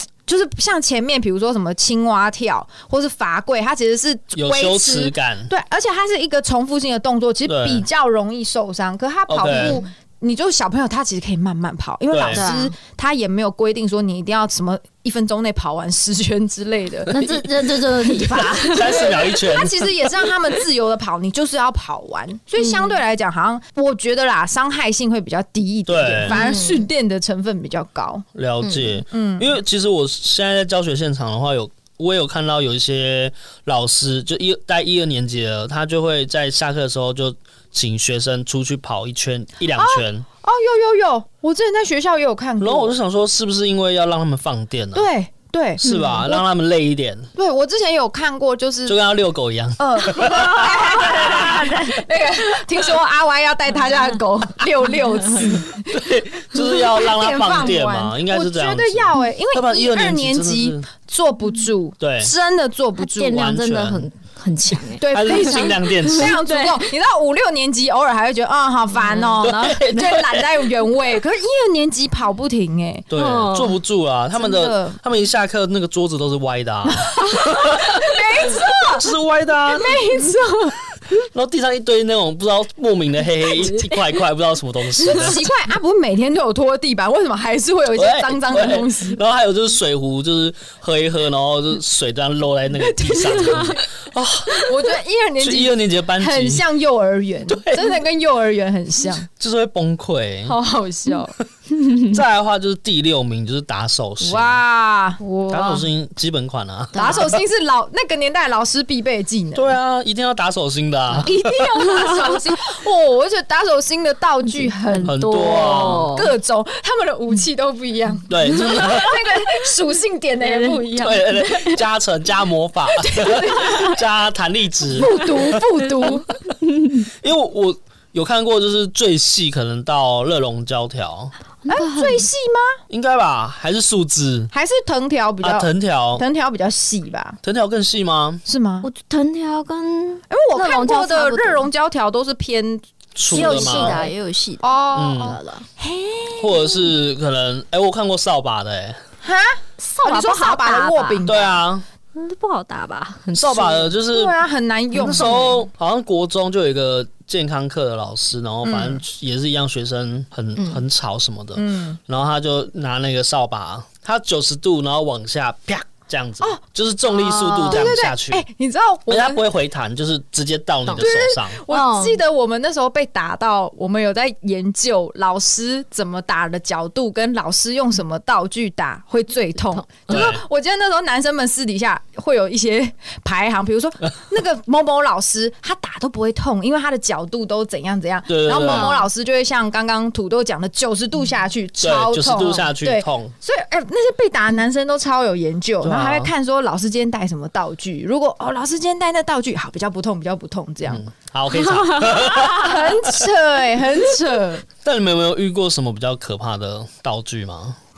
就是像前面，比如说什么青蛙跳，或是罚跪，它其实是有维羞持耻感。对，而且它是一个重复性的动作，其实对比较容易受伤。可是他跑步 OK 你就小朋友他其实可以慢慢跑，因哦为对老师他也没有规定说你一定要什么一分钟内跑完十圈之 类的。那这这这就是体罚，三十秒一圈 他，其实也是让他们自由的跑，你就是要跑完，嗯所以相对来讲，好像我觉得啦，伤害性会比较低一点点，对反而训练的成分比较高。了解。嗯，因为其实我现在在教学现场的话，有我也有看到有一些老师，就一带一二年级的，他就会在下课的时候就请学生出去跑一圈一两圈，哦，有有有，我之前在学校也有看然后我过就，想说，是不是因为要让他们放电呢、啊？对对是吧？嗯让他们累一点，对，我之前有看过，就是就跟他遛狗一 样。呃，那个听说阿 Y 要带他家的 狗遛六次，就是要哦让它放电 嘛，完应该是这样我子觉得。要哎、要因不为然一一二二年年级级真的是坐不住，对真的坐不它住，电量真的完全很很强哎。对，它非是常轻量电池非，常主动。你知道五六年级偶尔还会觉得啊、好烦哦、嗯然后就懒在原位。可是一二年级跑不停哎、对哦，坐不住啊。他们真的的他们一下课那个桌子都是歪 的，啊，没错，就是歪的，啊，没错。然后地上一堆那种不知道莫名的黑黑一一块一块不知道什么东西的，奇怪，啊，不是每天都有拖地板，为什么还是会有一些脏脏的东西对？对然后还有就是水壶，就是喝一喝，然后就是水这样漏在那个地上。我觉得一 二年就一级二年级的班很级像幼儿园，对真的跟幼儿园很像，就是会崩溃。好好笑再来的话就是第六名就是打手心，哇！打哇手，心基本款啊。打手心是老那个年代老师必备技能，对啊，一定要打手心的、啊。一定要打手心哦！我觉得打手心的道具很 很多，多啊各种他们的武器都不一样，对，就是那个属性点的也不一样。 对对对，加成加魔法， 加弹力值。复读复读，因为我我有看过，就是最细可能到热熔胶条，哎，最细吗？应该吧？还是树枝还是藤条比较啊？藤条，藤条比较细吧？藤条更细吗？是吗？我藤条跟因为我看过热熔胶差的不多热熔胶条都是偏粗也有的细的吗啊，？也有细的。哦嗯，了，或者是可能？哎、我看过扫把的、哎，哈，扫哦把你不说好扫把打的吧握柄，对啊，嗯不好打吧？很扫把的就是对啊，很难用。那时候好像国中就有一个健康课的老师，然后反正也是一样，学生很、很吵什么的，嗯，然后他就拿那个扫把，他九十度，然后往下啪这样子，哦就是重力速度这样下去，哎，你知道而我且他们不会回弹，就是直接到你的手上。我记得我们那时候被打到，我们有在研究老师怎么打的角度，跟老师用什么道具打会最痛。就是对我记得那时候男生们私底下会有一些排行，比如说那个某某老师他打都不会痛，因为他的角度都怎样怎样。对对对然后某某老师就会像刚刚土豆讲的，九十度下去超对，九十痛，啊度下去对。痛，所以，哎、那些被打的男生都超有研究，对啊然后还会看说老师今天带什么道具。如果哦，老师今天带那道具，好，比较不痛，比较不痛，这样。嗯，好， 可以查。很扯哎、很扯。但你们有没有遇过什么比较可怕的道具吗？